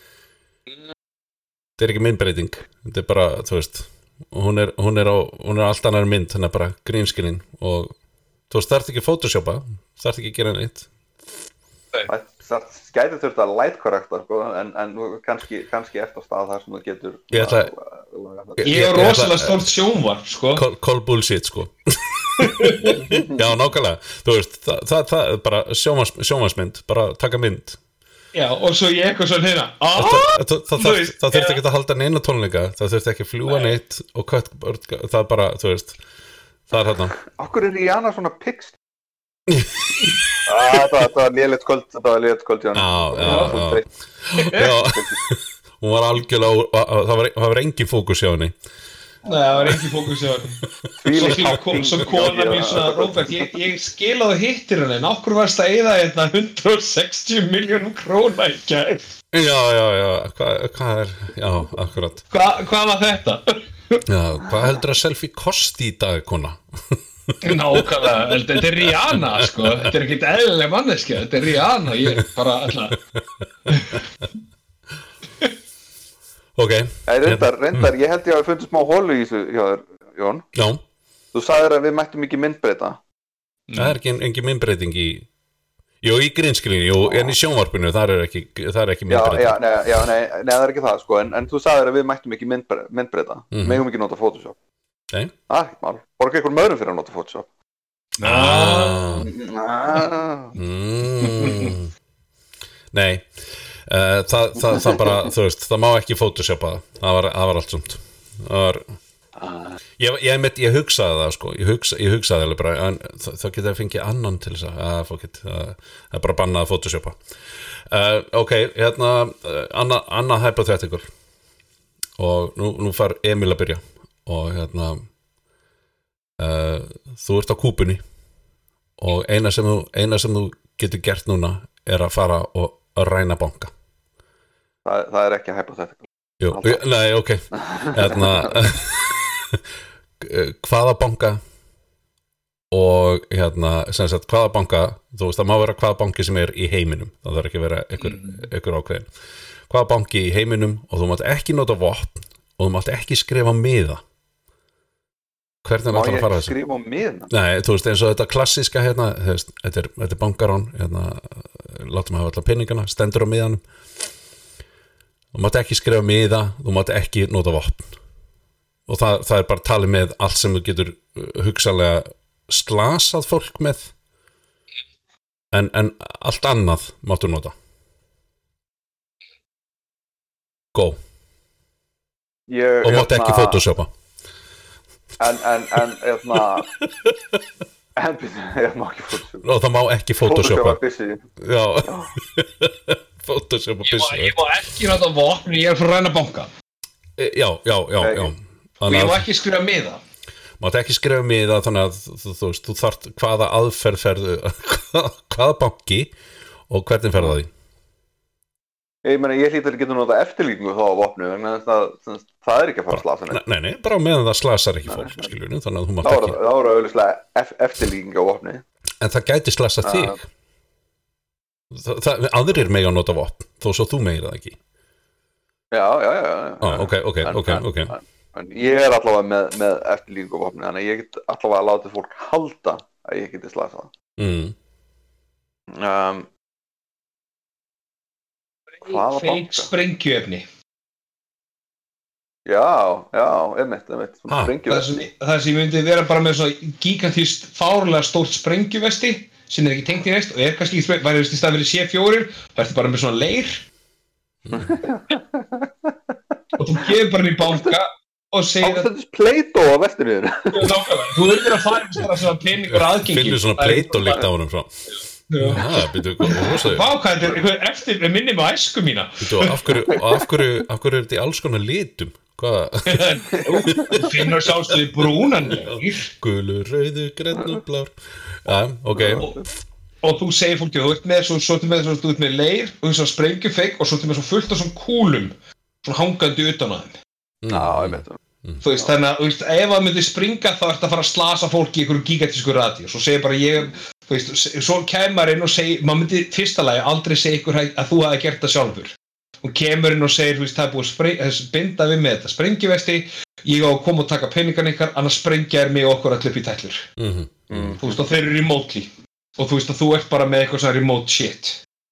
Þetta er ekki myndbreyting Þetta er bara, þú veist hún er, hún er, á, hún er allt annar mynd Þannig að bara green screen Og þú veist, það ert ekki að photoshopa Það ert ekki að gera neitt. Það, það gæti þurft að light correcta sko, en, en nú kannski, kannski eftir á stað þar sem þú getur Ég ætla- að- ég er rosalega stórt sjónvarp, sko. Call, call bullshit sko. Já, nákvæmlega. Þú veist, það, það, það er bara sjómas, sjómasmynd Bara taka mynd Já, og svo ég eitthvað svona hérna Það, það, það, það, það eða- ekki að halda neina tónleika. Það þurfti ekki að fljúa Nei. neitt Og kött, það er bara, þú veist Það er hérna Akkur er Rihanna svona ah, það, það var léleitt kvöld þetta var léleitt kvöld. Já, já, Það hún var algjörlega Það það var engin fókus hjá henni Nei, það var ekki fókus sem kona mín svona, Róbert, ég, ég skilaði hittir hann en okkur varst að eyða hérna 160 miljónum króna í gær. Já, já, já, hvað, hvað er Já, akkurat. Hva, Hvað var þetta? já, Hvað heldur að selfie kosti í dag, kona? Nákvæmlega, þetta er Rihanna sko, þetta er ekkert eðlileg manneskja, þetta er Rihanna, ég bara alltaf Ok, Nei, reyndar, reyndar, ég held ég að fundið smá hólu í þessu hjá þér, Jón já Þú sagðir að við mættum ekki myndbreyta Það er ekki engin myndbreyting í Jú, í grínskilinu, jú, en í sjónvarpinu þar er ekki, þar er ekki Já, myndbreyta já, nei, já nei, nei, það er ekki það sko, en, en þú sagðir að við mættum ekki myndbre myndbreyta, Mhm. megum ekki nota Photoshop. Nei. Það er ekkert mál, borga einhver möðrum fyrir að nota Photoshop. ah. Ah. mm. Nei það, það, það bara, þú veist það má ekki photoshopa það. Það var, var allt sumt. Var ég, ég, ég, ég hugsaði það sko. Ég, hugsa, ég hugsaði alveg bara en, þá, geta ég fengið annan til þess að it, það er bara bannað að photoshopa uh, ok, hérna uh, annað anna hypothetical. Og nú, nú far Emil að byrja. Og hérna uh, þú ert á kúpunni. Og eina sem, þú, eina sem þú getur gert núna er að fara og að ræna banka Það, það er ekki hypothetical. Jú, Alltaf. nei, ok hérna hvaða banka og hérna sem sagt, hvaða banka, þú veist það má vera hvaða banki sem er í heiminum, það þarf ekki að vera einhver, einhver ákveðin hvaða banki í heiminum og þú mátt ekki nota vopn og þú mátt ekki skrifa miða hvernig Má ætlar ég að fara ekki þessu? skrifa á miðna? Nei, þú veist eins og þetta klassiska hérna, þetta er, þetta er bankarán hérna, látum hafa allar peningana stendur á miðanum þú mátt ekki skrifa miða þú mátt ekki nota vopn. Og það, það er bara talið með allt sem þú getur uh, hugsalega slasað fólk með. En, en allt annað máttu nota. Go, Ég, og mátt ekki hérna, photoshopa En, en, en, hérna, en, ég má ekki Photoshop. og það má ekki Photoshop photoshopa er busy. Já Photoshopa Ég má, byssu ég má ekki nota vopn, ég er fyrir að ræna banka. E, Já, já, já, já Og ég má að ekki skrifa miða. mátt ekki skrifa miða þannig að þú, þú veist, þú þart hvaða aðferð ferðu hvaða banki og hvernig ferða því Ég meina, ég hlýtur að geta nota eftirlíkingu þá á vopnu, vegna þess að það, það er ekki að fara að slasa neitt. Nei, nei, bara meðan það slasar ekki fólk skiljur, þannig að þú mátt ekki þá er auðvitað ef, eftirlíking á vopni. en það gæti slasa þig það, það, aðrir mega að nota vopn þó svo þú meira það ekki Já, já, já. já, ah, ok, ok, En- ok, en- ok en- En ég er allavega með, með eftirlíkingu á vopni, þannig að ég get allavega að láta fólk halda að ég geti slasað. mm. Um, banka? sprengjuefni. já, já, einmitt, einmitt. Ha, Sprengjum. Það sem, það sem myndi vera bara með svona gigantíst fárlega stórt sprengjuvesti sem er ekki tengt í næst og er kannski ekki spreng, væri veist í stað fyrir C4 það ertu bara með svona leir og þú gefur bara hann í banka og segir að Ástændis Play-Doh á. Nákvæmlega. þú verður að fara með svona, svona peningur aðgengi finnur svona Það pleit og líkt á honum svo Já. byrju, hvað þetta er eitthvað eftir minni með æsku mína af hverju er þetta í alls konar litum hvað, Þú finnur sjálfstöði brúnan. Gulur, rauðu, grennu, blár. Já, ok. Og, og þú segir fólki, þú ert með svo, svo, með, svo, þú ert með leir og þú sprengjufeik og svo ert með svo fullt af svona kúlum svona hangandi utan á þeim. Já, einmitt. þú veist, þannig að þú veist, ef það myndi springa þá ertu að fara að slasa fólki í einhverju gigantísku rati og svo segir bara ég þú veist, svo kemur inn og segir maður myndi fyrsta lagi aldrei segja ykkur að þú hafi gert það sjálfur og kemur inn og segir, þú veist, það er búið að spring, að binda við með þetta sprengjuvesti. Ég á að koma og taka peningan ykkar annars sprengja er mig og okkur allir upp í tællur mm Mm, þú veist, og þeir eru remotely. Og þú veist að þú ert bara með eitthvað svona remote shit.